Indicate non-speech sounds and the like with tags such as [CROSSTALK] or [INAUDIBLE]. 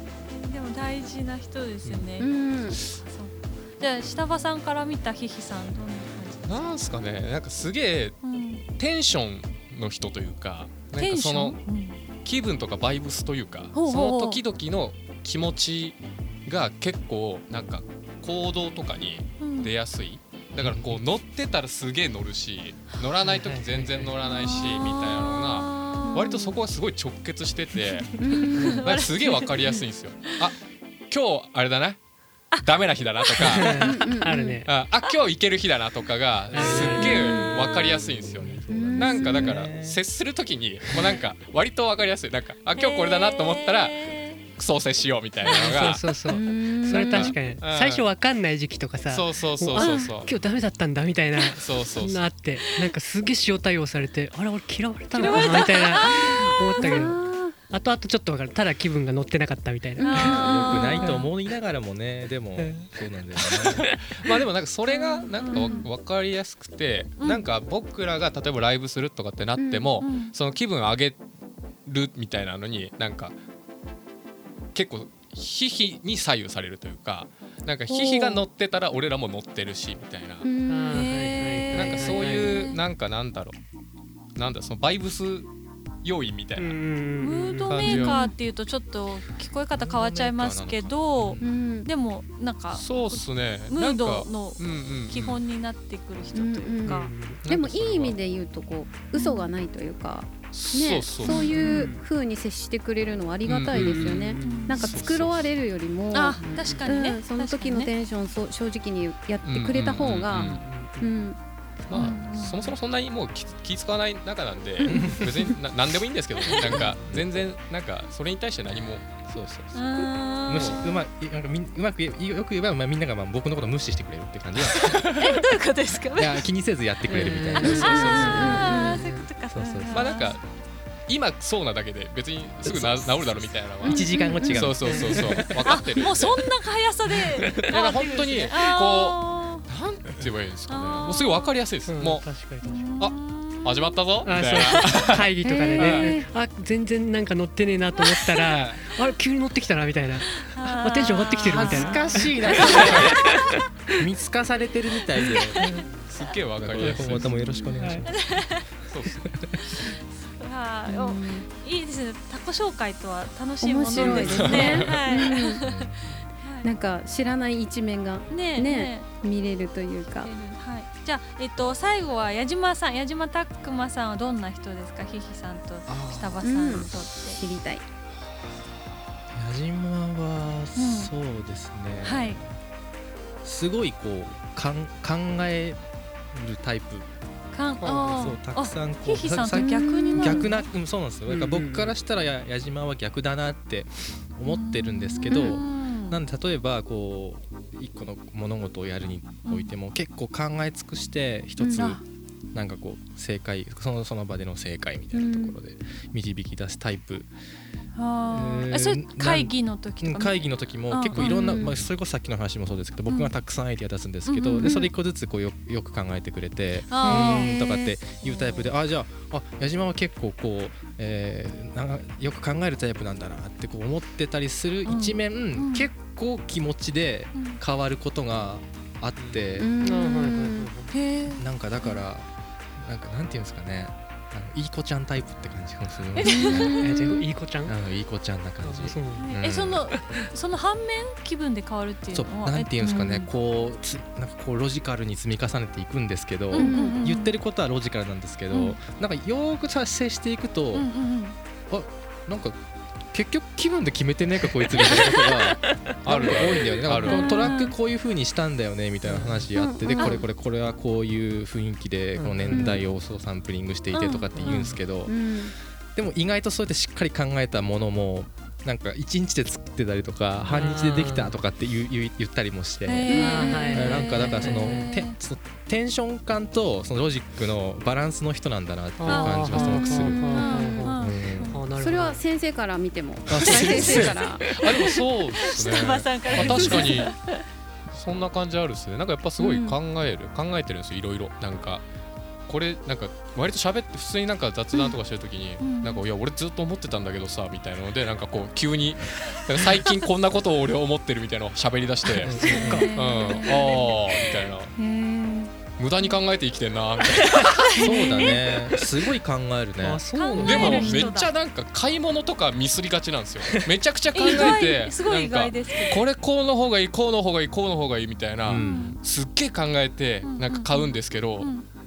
うでも大事な人ですよね、うんそうじゃあ下場さんから見たヒヒさんどんななんすかねなんかすげえ感じ、テンションの人というかうん、なんテンかシそョのン気分とかバイブスというかほうほうほうその時々の気持ちが結構なんか行動とかにうん出やすいだからこう乗ってたらすげえ乗るし乗らない時全然乗らないしみたいなのがが割とそこがすごい直結し [LAUGHS] ててうんなんかすげえわかりやすいんですよ。あ今日あれだなダメな日だなとか [LAUGHS] あるねああ今日行ける日だなとかがすっげえわかりやすいんですよね。なんかだから接する時にもうなんか割とわかりやすいなんかあ今日これだなと思ったらへ創生しようみたいなのがそうそうそううんそれ確かうにん最初わかんない時期とかさそうそうそうもそうそうあ今日ダメだったんだみたいなそうそそうんそうなあってなんかすげえ塩対応されてあれ俺嫌われたのかなみたいな思ったけどあとあとちょっと分かるただ気分が乗ってなかったみたいーなあーよくないと思いながらもねでもうんそうなんだよねまあでもなんかそれがなんかわうんわかりやすくてうんなんか僕らが例えばライブするとかってなってもうんうんその気分上げるみたいなのになんか結構ヒヒに左右されるというかなんかヒヒが乗ってたら俺らも乗ってるしみたいなあーへーなんかそうういうなんかなんだろうなんだそのバイブス要因みたいんなうんムードメーカーっていうとちょっと聞こえ方変わっちゃいますけどうんでもなんかそうっすねムーなんドかのうんうんうん基本になってくる人というか、でもいい意味でで言うとこう嘘がないというかそねうそうそういう風に接してくれるのはありがたいですよねんなんか繕われるよりもあ確かにね、うんその時確かにのねテンションそう正直にやってくれた方うんうんうんうがんうんまうんうあんそもそもそんなにもう気気使わない中なんで別にな何でもいいんですけどねなんか全然なんかそれに対して何もそうそううそうーん無視うまいなんかみんうまく言えよく言えばまあみんながまあ僕のこと無視してくれるって感じ [LAUGHS] はどういうことですかいや気にせずやってくれるみたいなうんそうそうそうああそういうことかそうそうそうまあなんか今そうなだけで別にすぐな治るだろうみたいなのは1時間後違うそうそうそうそう分かってるもうそんな速さでだから本当にこあうなんて言えばいいんですかねあーもうすぐ分かりやすいですうんも確かに確かにーあう始まったぞみあたいそなう会議とかでへねあ全然なんか乗ってねえなと思ったらあれ急に乗ってきたなみたいなあーテンション上がってきてるみた恥いずなかしいな見透かされてるみたいですっげえ分かりやすい今後ともよろしくお願いしますそうっすねあーおいいですねタコ紹介とは楽しいものです面白いでねはないんか知らない一面がねえねね見れるというえかはいじゃあえっと最後は矢島さん矢島拓馬さんはどんな人ですかひひさんと下場さんにとって知りたい矢島はそうですね、はいすごいこうかん考えるタイプかんあそうーたくさんこひうひさんさと逆になる逆な、うん、そうなんですよだから僕からしたらや矢島は逆だなって思ってるんですけど、うんなんで例えばこう一個の物事をやるにおいても結構考え尽くして一つうんなんかこう正解そのその場での正解みたいなところで導き出すタイプあーえーえそれ会議の時とか会議の時うんも結構いろんな、うんまあ、それこそさっきの話もそうですけど僕がたくさんアイデア出すんですけうんうんどうんでそれ一個ずつこうよよく考えてくれて。あーへーとかっていうタイプであじゃああ矢島は結構こう、えーなんかよく考えるタイプなんだなってこう思ってたりする一面、ん結構気持ちでうん変わることがあって、うんへえなんかだからなんかなんていうんですかねあのいい子ちゃんタイプって感じがするんでえすよねじゃあいい子ちゃんあのいい子ちゃんな感じそううんえそのその反面気分で変わるっていうそうのはなんていうんですかねえこうつなんかこうロジカルに積み重ねていくんですけど、うんうんうん言ってることはロジカルなんですけど、うんなんかよーく達成していくと、うんうんうんなんか結局気分で決めてねえかこいつみたいなことがある多いんだよねなんかあこるのトラックこういう風にしたんだよねみたいな話やってでうんこれこれこれはこういう雰囲気でうこんの年代をそうサンプリングしていてとかって言うんですけどうんでも意外とそうやってしっかり考えたものもなんか1日で作ってたりとか半日でできたとかって言う言う言ったりもして、ーなんかだからそのへーてそのテンション感とそのロジックのバランスの人なんだなっていう感じはすごくする。あうんーなるほどそれは先生から見てもあ大先生からあでもそうですね。さんかまあ、確 [LAUGHS] かにそんな感じあるっすねなんかやっぱすごい考える、考えてるんですよいろいろなんかこれなんか割と喋って普通になんか雑談とかしてる時に、んなんかいや俺ずっと思ってたんだけどさみたいなのでなんかこう急になんか最近こんなことを俺思ってるみたいなのを喋り出し [LAUGHS] て、うん、ああみたいな無駄に考えて生きてんなみたいそうだね。すごい考えるねあ。そうなんだなでも考えるめ人だっちゃなんか買い物とかミスりがちなんですよめちゃくちゃ考えてすごい意なん外かですけこれこうの方がいいこうの方がいいこうの方がいいみたいな、うんすっげえ考えてうんなんか買うんですけど、ど、うん